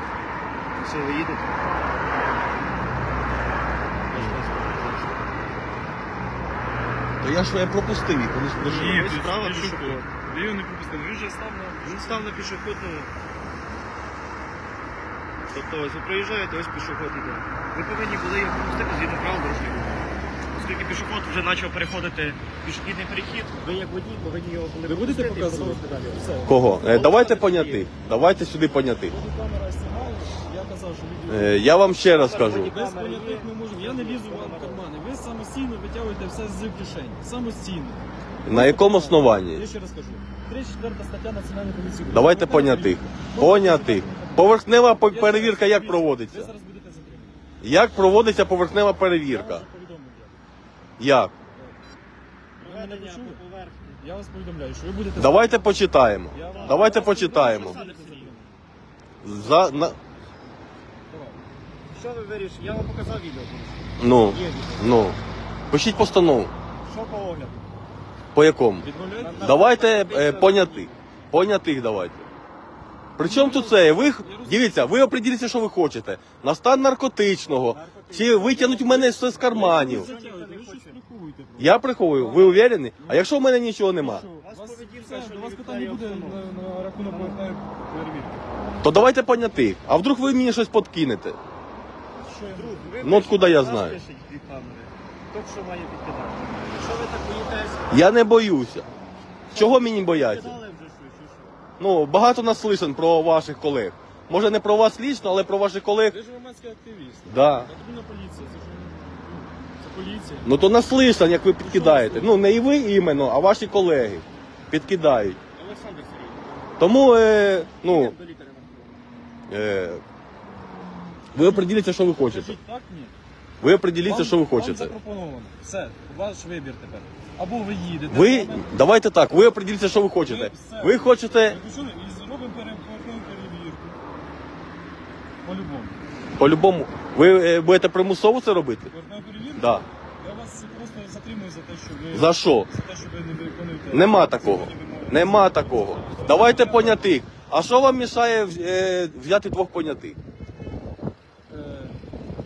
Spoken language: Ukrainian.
Все, ви їдете. То я ж я пропустив їх, вони ж прийшли. Ні, тут справа пішохід. пішохід. Ви його не пропустили, він вже став на... Він став на пішохідну. Тобто ось ви проїжджаєте, ось пішохід іде. Ви повинні були його пропустити згідно правил дорожнього руху. Оскільки пішохід вже почав переходити пішохідний перехід, ви як водій повинні його були Ви будете пропустити і показувати? продовжити далі. Все. Кого? Е, давайте понятих. Давайте сюди понятих. Коли камера знімає, я казав, що відео... Е, я вам ще раз кажу. Без понятих ми можемо. Я не лізу вам в кармани. Ви самостійно витягуєте все з кишень. Самостійно. На якому основанні? Я ще раз кажу. 34 стаття Національної поліції. України. Давайте Можете понятих. Поверхнева по- перевірка як проводиться? Ви зараз будете затримані. Як проводиться поверхнева Я перевірка? Як? Ви мене почули? Я вас повідомляю, що ви будете Давайте почитаємо. Я вам- Давайте почитаємо. За, на, Що ви вирішили? Я вам показав відео. ну, Є відео. ну. Пишіть постанову. Що по огляду? По якому? Відмовляєтесь? Давайте е, понятих. Понятих давайте. Причому тут це? Ви дивіться, ви определіться, що ви хочете. На стан наркотичного. Чи витягнуть мене все з карманів. Я приховую, ви уверені? А якщо в мене нічого нема, Що? Вас не буде рахунок то давайте понятих. А вдруг ви мені щось подкинете? Ну, откуда я знаю? Я не боюся. Чого мені бояться? підкидали вже що, чи що? Ну, багато наслышан про ваших колег. Може не про вас лічно, але про ваших колег. Ви ж громадський активіст. Да. Патрульна поліція, це ж ну, це поліція. Ну то наслышан, як ви підкидаєте. Ну не і ви іменно, а ваші колеги підкидають. Олександр Сергійович, Тому, е, ну, е, ви определіться, що ви хочете. Скажіть так, ні. Ви определіться, Вам- що ви Вам хочете. запропоновано. Все, ваш вибір тепер. Або ви їдете. Ви, або- давайте так, ви определіться, що ви хочете. все. Ви хочете Ви почули? І зробимо пере- поверхневу перевірку. По-любому. по-любому. Ви е, будете примусово це робити? Поверхневу перевірку? Да. Я вас просто затримую за те, що ви... За що? За те, що ви не виконуєте... Нема такого. Нема такого. Давайте понятих. А що вам мішає е, взяти двох понятих? Е,